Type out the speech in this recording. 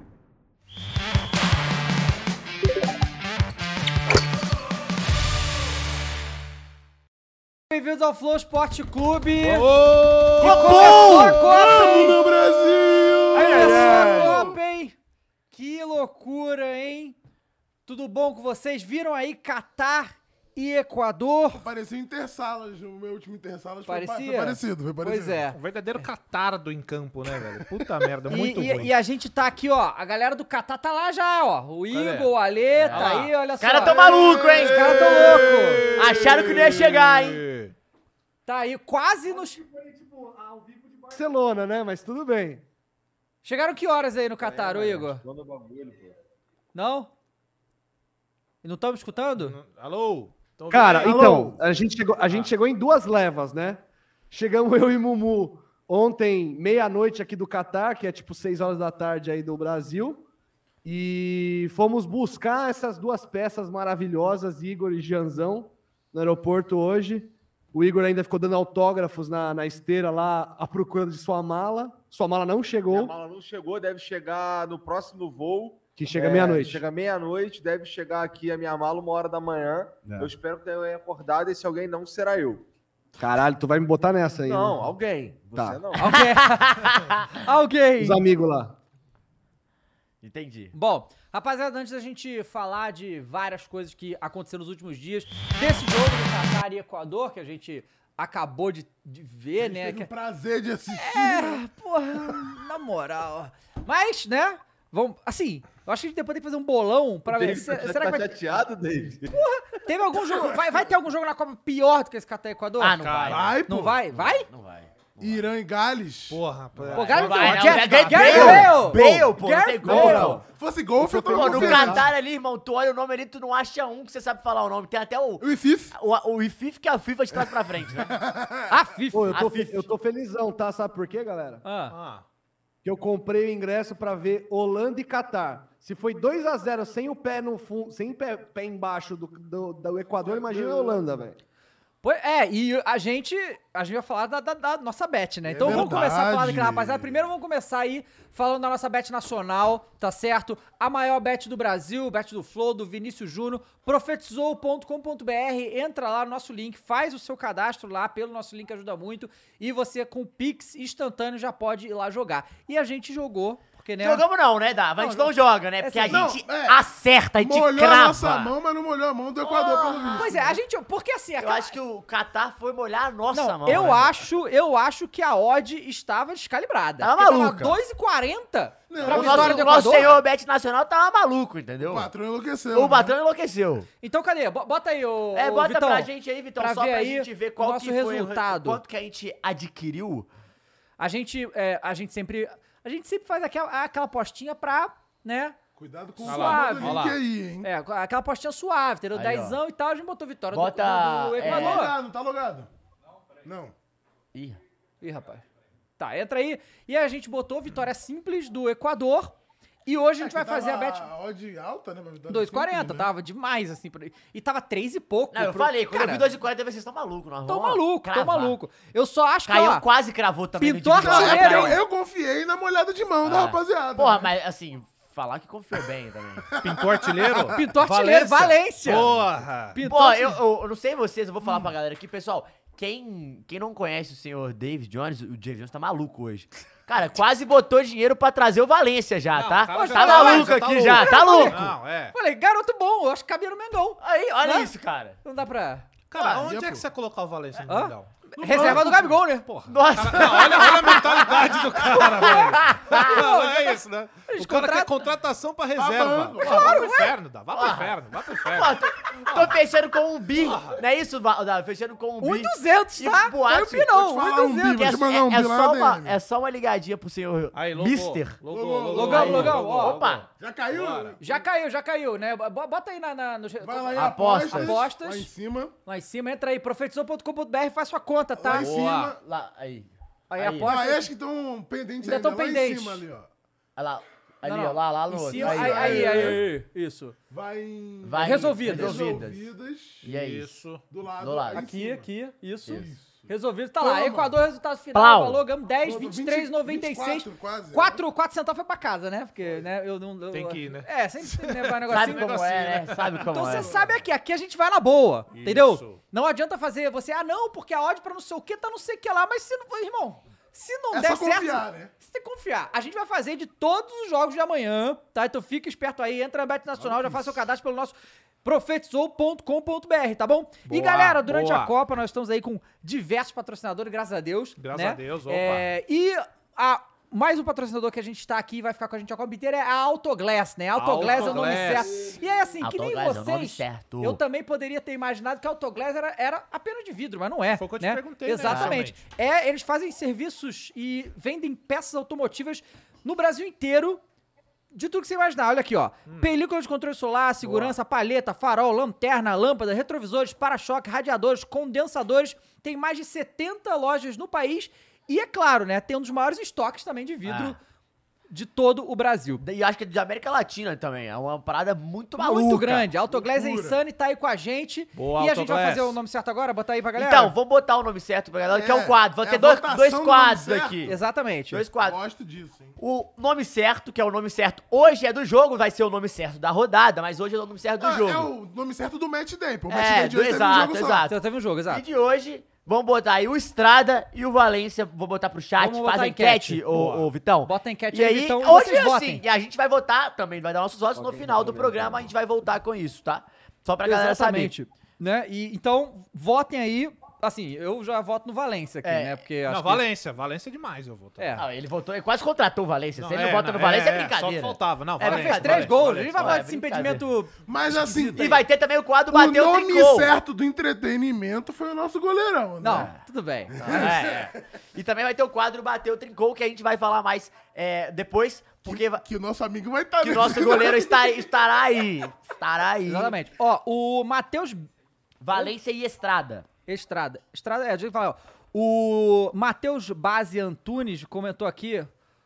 Bem-vindos ao Flow Esporte Clube. E começou a Copa, hein? no Brasil! Começou a Copa, hein? Que loucura, hein? Tudo bom com vocês? Viram aí Catar e Equador? Parecia Intersalas, o meu último Intersalas foi, pa- Parecia? foi parecido, foi parecido. Pois é. Um verdadeiro catardo em campo, né, velho? Puta É merda, E- muito e, ruim. e a gente tá aqui, ó. A galera do Catar tá lá já, ó. O Igor, o Alê, tá aí, olha só. É Cara, tão maluco, hein? Os caras tão loucos. Acharam que não ia chegar, hein? Tá aí, quase nos. Barcelona, né? Mas tudo bem. Chegaram que horas aí no Catar, ô Igor? Não? E Não estão me escutando? Alô? Tão ouvindo Cara, aí? então, a gente, chegou, a gente chegou em duas levas, né? Chegamos eu e Mumu ontem, meia-noite aqui do Catar, que é tipo seis horas da tarde aí do Brasil. E fomos buscar essas duas peças maravilhosas, Igor e Gianzão, no aeroporto hoje. O Igor ainda ficou dando autógrafos na, na esteira lá, à procura de sua mala. Sua mala não A chegou, mala não chegou, deve chegar no próximo voo. que chega É, meia-noite. Chega meia-noite, deve chegar aqui a minha mala uma hora da manhã. Eu espero que tenha acordado e se alguém não, será eu. Caralho, tu vai me botar nessa aí. Não, né? alguém. Você Tá. não. Alguém. Alguém. Os amigos lá. Entendi. Bom, rapaziada, antes da gente falar de várias coisas que aconteceram nos últimos dias, desse jogo do Catar e Equador, que a gente acabou de, de ver, A gente né? teve Que, o um prazer de assistir. porra, na moral. Mas, né? Vamos, assim, eu acho que a gente depois tem que fazer um bolão pra ver. David, se- tá- será que tá vai, chateado, David? teve algum jogo, vai, vai ter algum jogo na Copa pior do que esse Catar e Equador? Ah, não vai. Vai, Não pô. vai? Vai? Não vai. Irã e Gales. Porra, pô. Pô, Gary Não vai, Gary- não. Já- Gary- Gary- Gary- Bale, pô, não tem Gareth como, Bale. não. Se fosse golfe, eu tô Pô, no feliz. Catar ali, irmão, tu olha o nome ali, tu não acha um que você sabe falar o nome. Tem até o, O Ifif. o, o IFIF que a FIFA te traz pra frente, né? Ah, FIFA. Pô, eu tô, A Fifi. eu tô felizão, tá? Sabe por quê, galera? Ah. Ah, Que eu comprei o ingresso pra ver Holanda e Catar. Se foi 2 a 0 sem o pé no fundo, sem pé, pé embaixo do, do, do Equador, imagina a Holanda, velho. Pois é, e a gente, a gente vai falar da, da- da nossa bet, né? Então vamos verdade. começar a falar daquela rapaziada. é, Primeiro vamos começar aí falando da nossa bet nacional, tá certo? A maior bet do Brasil, bet do Flow, do Vinícius Júnior, profetizou.com.br. Entra lá no nosso link, faz o seu cadastro lá pelo nosso link, ajuda muito. E você com Pix instantâneo já pode ir lá jogar. E a gente jogou, porque né? Jogamos não, né, Dava? A gente não, joga, né? Porque a Não, gente é. acerta, a gente Molhou a nossa crava. mão, mas não molhou a mão do Equador, pelo visto. Pois é, a gente. Porque assim, Eu acho que o Catar foi molhar a nossa Não, mão. eu né? acho, eu acho que a odd estava descalibrada. Tava Porque maluca. Tava 2,40 Não, pra O vitória nosso, do o nosso Equador. senhor Bet Nacional tava maluco, entendeu? O patrão enlouqueceu. O né? patrão enlouqueceu. Então cadê? Bo- Bota aí o É, bota Vitão, pra gente aí, Vitão, pra só ver pra aí gente ver o qual nosso que foi o re- resultado. quanto que a gente adquiriu A gente, é, a gente sempre, a gente sempre faz aquela, aquela apostinha pra, né? Cuidado com o Olha lá, famoso olha lá. link aí, hein? É, aquela apostinha suave, entendeu? Aí, ó. Dezão e tal, a gente botou vitória do- Bota, do, do é, Tá Equador. logado, tá logado. Não. Ih, Ih, rapaz. Tá, entra aí. E a gente botou vitória simples do Equador. E hoje a É, gente vai fazer a bet A odd alta, né? pra vitória do 2,40, Simples, né? tava demais, assim. pra- E tava 3 e pouco. Não, eu pro- falei, quando Cara, eu vi 2,40, vocês estão malucos. nós Tô vamos maluco, cravar. tô maluco. Eu só acho que, Caiu, ó, é, quase cravou também. no pintou a individual. carreira, é Eu, hein? eu confiei na molhada de mão da Ah. rapaziada. né? Porra, mas assim, falar que confiou bem também. pintou artilheiro? pintou artilheiro, Valência. Porra. Pintou assim, Pô, eu, artilheiro. eu, eu não sei vocês, eu vou Hum. falar pra galera aqui, pessoal. Quem, quem não conhece o senhor David Jones, o David Jones tá maluco hoje. Cara, quase botou dinheiro pra trazer o Valência já, Não, tá? o cara já tá tá maluco louco, já tá aqui já, louco. tá louco. Não, é. Falei, garoto bom, eu acho que cabia no Mengão. Aí, olha Né? isso, cara. Não dá pra... Cara, Ah, onde já, é pô. que você ia colocar o Valência no Hã? Mengão? Reserva do Gabigol, né? Porra. Nossa, Não, olha, olha a mentalidade do cara, velho. Não, não é isso, né? um O cara quer contratação pra reserva. banco. Pô, Vai pro inferno, dá. Vai pro inferno, vai pro pô, inferno. tô, tô fechando com um bi. Não é isso, Dado? Fechando com um bi. 1,200, E tá? boate. Não é o não, Vou te falar um 1,200. bi, vou É, te mandar um é- é bi lá só na uma, DM. é só uma ligadinha pro senhor Aí, logou. Mister. Logou, Logou, Logão, Aí, Logão, ó. Opa! Já caiu? Já caiu, já caiu, né? Bo- Bota aí na, na- no... Vai lá em Apostas. apostas. Apostas. Lá em cima. Lá em cima, entra aí, profetizou.com.br, faz sua conta, tá? Lá em cima. Lá, aí. Aí Aí. Ah, aposta. acho que estão pendentes Ainda ainda. tão né? Lá em pendentes. cima ali, ó. Olha lá. Ali, Não, não. ó, lá, lá no Em outro. cima, aí, tá Aí, aí, aí, aí, aí, Isso. Vai em... Vai, Resolvidas. Resolvidas. Resolvidas. é E aí? Isso. Do lado. Do lado. lá em Aqui, cima. aqui, isso. Isso. Resolvido, tá lá. Toma. Equador, resultado final, Plau. valor, ganhamos 10, Pronto, 23, 96. 24, quase. né? 4, 4 centavos foi pra casa, né? Porque, né, eu não... eu- Tem que ir, né? É, sempre tem, né, vai um Sabe negocinho. como é, né? Sabe como Então é. você sabe aqui, aqui a gente vai na boa, entendeu? Não adianta fazer você, ah não, porque a odd pra não sei o que tá não sei o que lá, mas se não, irmão, se não É der só certo, confiar, né? você tem que confiar. A gente vai fazer de todos os jogos de amanhã, tá? Então fica esperto aí, entra na Bet Nacional, já faz seu cadastro pelo nosso profetizou.com.br, tá bom? e Boa, galera, durante boa. a Copa nós estamos aí com diversos patrocinadores, graças a Deus. Graças né? a Deus, opa. É, e a- mais um patrocinador que a gente tá aqui e vai ficar com a gente a Copa inteira é a Autoglass, né? A Autoglass, é o nome Autoglass. certo. E é assim, que nem Autoglass é o nome vocês, certo. eu também poderia ter imaginado que a Autoglass era, era apenas de vidro, mas não é. Foi o que eu te né? perguntei, né? Exatamente. É, eles fazem serviços e vendem peças automotivas no Brasil inteiro. De tudo que você imaginar, olha aqui, ó. Hum. Película de controle solar, segurança, palheta, farol, lanterna, lâmpada, retrovisores, para-choque, radiadores, condensadores. Tem mais de 70 lojas no país. E é claro, né? Tem um dos maiores estoques também de vidro Ah. de todo o Brasil. E acho que é da América Latina também. É uma parada muito maluca. Muito grande. Autoglass é insane, tá aí com a gente. Boa, e a gente vai Autoglass. fazer o nome certo agora? Bota aí pra galera. Então, vou botar o nome certo pra galera, que é um É, quadro. Vou é ter a dois, votação dois do nome quadros certo. aqui. Exatamente. Dois quadros. Gosto disso, hein? O nome certo, que é o nome certo hoje é do jogo, vai ser o nome certo da rodada, mas hoje é o nome certo do Ah, jogo. É o nome certo do match day, pô. O É, match day de do hoje teve exato, um jogo só. exato. Então, teve um jogo, E exato. de hoje, vamos botar aí o Estrada e o Valência. Vou botar pro chat, Vamos faz botar a a enquete, enquete. ô, ô, Vitão. Bota a enquete e aí, aí, Vitão, e hoje vocês é assim, votem. e a gente vai votar também, vai dar nossos votos no final do programa, a gente vai voltar com isso, tá? Só pra galera saber. Exatamente. Né? E, então, votem aí. Assim, eu já voto no Valência aqui, É. né? Porque acho Não, que- Valência. Valência é demais, eu vou. É. Ah, ele votou, ele quase contratou o Valência. Se ele não é, vota no Valência, é, Só que brincadeira. faltava. Não, É, Ela fez Valência, três Valência, gols. A gente Valência, vai falar Valência, É, desse brincadeira. impedimento. Mas assim, E vai ter também o quadro o Bateu nome Tricô. certo do entretenimento foi o nosso goleirão, né? Não, tudo bem. É, é. E também vai ter o quadro Bateu Trincou, que a gente vai falar mais é, depois, porque va- Que o nosso amigo vai tá estar que o nosso goleiro está, estará aí. Estará aí. Exatamente. Ó, o Matheus Valência e Estrada. Estrada. Estrada, é, deixa eu falar. ó. O Matheus Base Antunes comentou aqui.